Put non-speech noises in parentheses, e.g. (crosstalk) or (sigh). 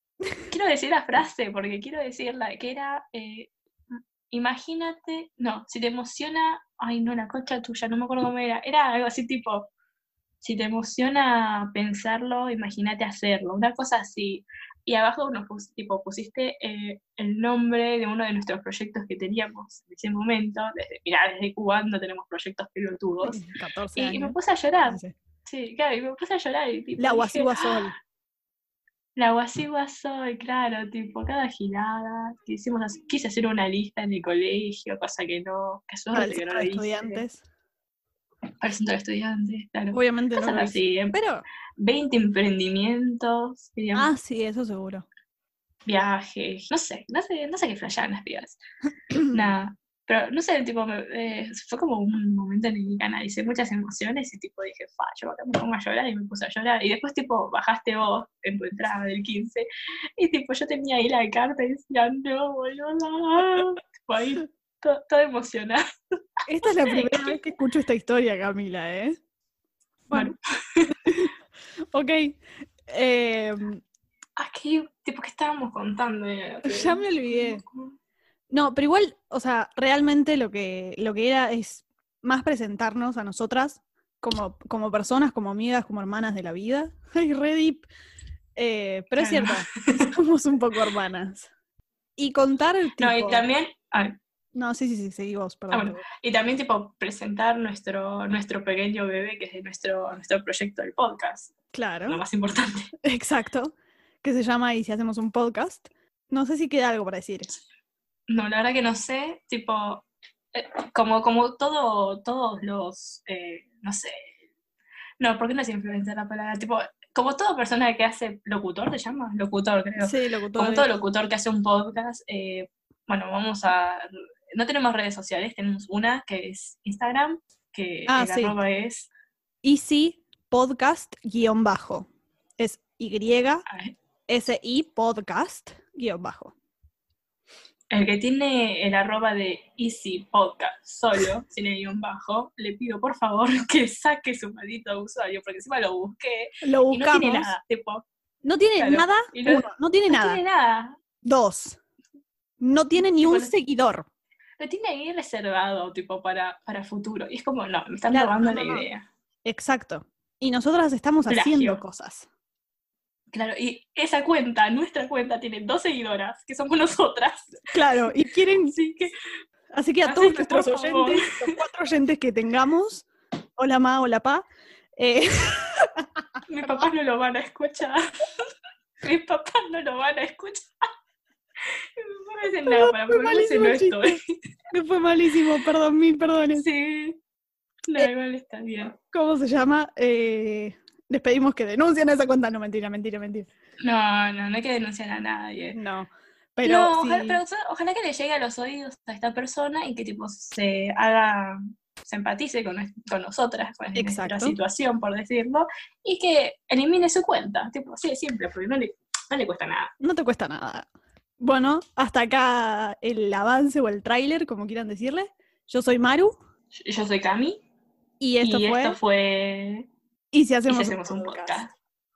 Quiero decir la frase, porque quiero decirla, que era, eh, imagínate, no, si te emociona, ay no, la concha tuya, no me acuerdo cómo era, era algo así tipo, si te emociona pensarlo, imagínate hacerlo, una cosa así. Y abajo nos pus- tipo, pusiste eh, el nombre de uno de nuestros proyectos que teníamos en ese momento, desde, mirá, desde cuándo tenemos proyectos pelotudos. (laughs) 14 Y, y me años. puse a llorar, sí, claro, y me puse a llorar. Y, tipo, La Guasí Sol. La guasigua soy, claro, tipo, cada girada, así- quise hacer una lista en el colegio, cosa que no, que suerte que no lo hice. estudiantes. Para el centro de estudiantes, claro. Obviamente no Cosas hice. así, em- Pero, 20 emprendimientos, ah, sí, eso seguro. viajes, no sé, no sé, no sé qué flashaban las pibas. (clears throat) Nada. Pero no sé, tipo, eh, fue como un momento en el que canalicé muchas emociones y tipo dije, fa, yo acá me pongo a llorar y me puse a llorar. Y después tipo bajaste vos en tu entrada del 15 y tipo yo tenía ahí la carta y decía, no, boludo. Tipo ahí to- toda emocionada. Esta es la (laughs) primera vez que escucho esta historia, Camila, ¿eh? Bueno, (laughs) Ok. em, aquí, tipo, ¿qué estábamos contando? Ya me olvidé. (laughs) No, pero igual, o sea, realmente lo que, lo que era es más presentarnos a nosotras como, como personas, como amigas, como hermanas de la vida. (laughs) Ay, re deep. Eh, pero es cierto, (laughs) somos un poco hermanas. Y contar el tipo... No, y también, ay, No, sí, sí, sí, seguí vos, perdón. bueno. Y también, tipo, presentar nuestro, nuestro pequeño bebé, que es de nuestro, nuestro proyecto del podcast, Claro, lo más importante. (laughs) exacto. Que se llama Y si hacemos un podcast. No sé si queda algo para decir. No, la verdad que no sé, tipo, eh, como, como todo, todos los, eh, no sé, no, ¿por qué no es influencer la palabra? Tipo, como toda persona que hace locutor, ¿se llama? Locutor, creo. Sí, locutor. como todo locutor que hace un podcast, eh, bueno, vamos a, no tenemos redes sociales, tenemos una que es Instagram, que Ah, el sí. arroba es, Easy Podcast guion bajo. Es ay, Y-S-I Podcast guion bajo. El que tiene el arroba de Easy Podcast solo, (laughs) sin el guion bajo, le pido por favor (laughs) que saque su maldito usuario, porque encima lo busqué Lo y no buscamos. tiene nada. Tipo, No tiene Claro, nada. uno, no tiene no nada. tiene nada. Dos. No tiene ni un seguidor. Lo tiene ahí reservado, tipo, para, para futuro. Y es como, no, me están Claro, robando no, la no, idea. Exacto. Y nosotras estamos haciendo cosas. Claro, y esa cuenta, nuestra cuenta, tiene dos seguidoras, que somos nosotras. Claro, y quieren. (laughs) Así que, Así que a Así todos nuestros oyentes, los cuatro oyentes que tengamos, hola Ma, hola Pa, eh, (laughs) Mis papás no lo van a escuchar. (laughs) Mis papás no lo van a escuchar. No nada para fue ponerse no malísimo el estoy. Me fue malísimo, perdón, mil perdones. Sí. No, igual está bien. ¿Cómo se llama? Eh, les pedimos que denuncien esa cuenta. No, mentira, mentira, mentira. No, no, no hay que denunciar a nadie. No. Pero, no, sí, ojalá, pero ojalá que le llegue a los oídos a esta persona y que tipo se haga, se empatice con, con nosotras, con nuestra Exacto. situación, por decirlo, y que elimine su cuenta. Tipo, sí, es simple, porque no le, no le cuesta nada. no te cuesta nada. Bueno, hasta acá el avance o el tráiler, como quieran decirle. Yo soy Maru Yo- Yo soy Cami y esto y fue esto fue Y si y hacemos, un podcast.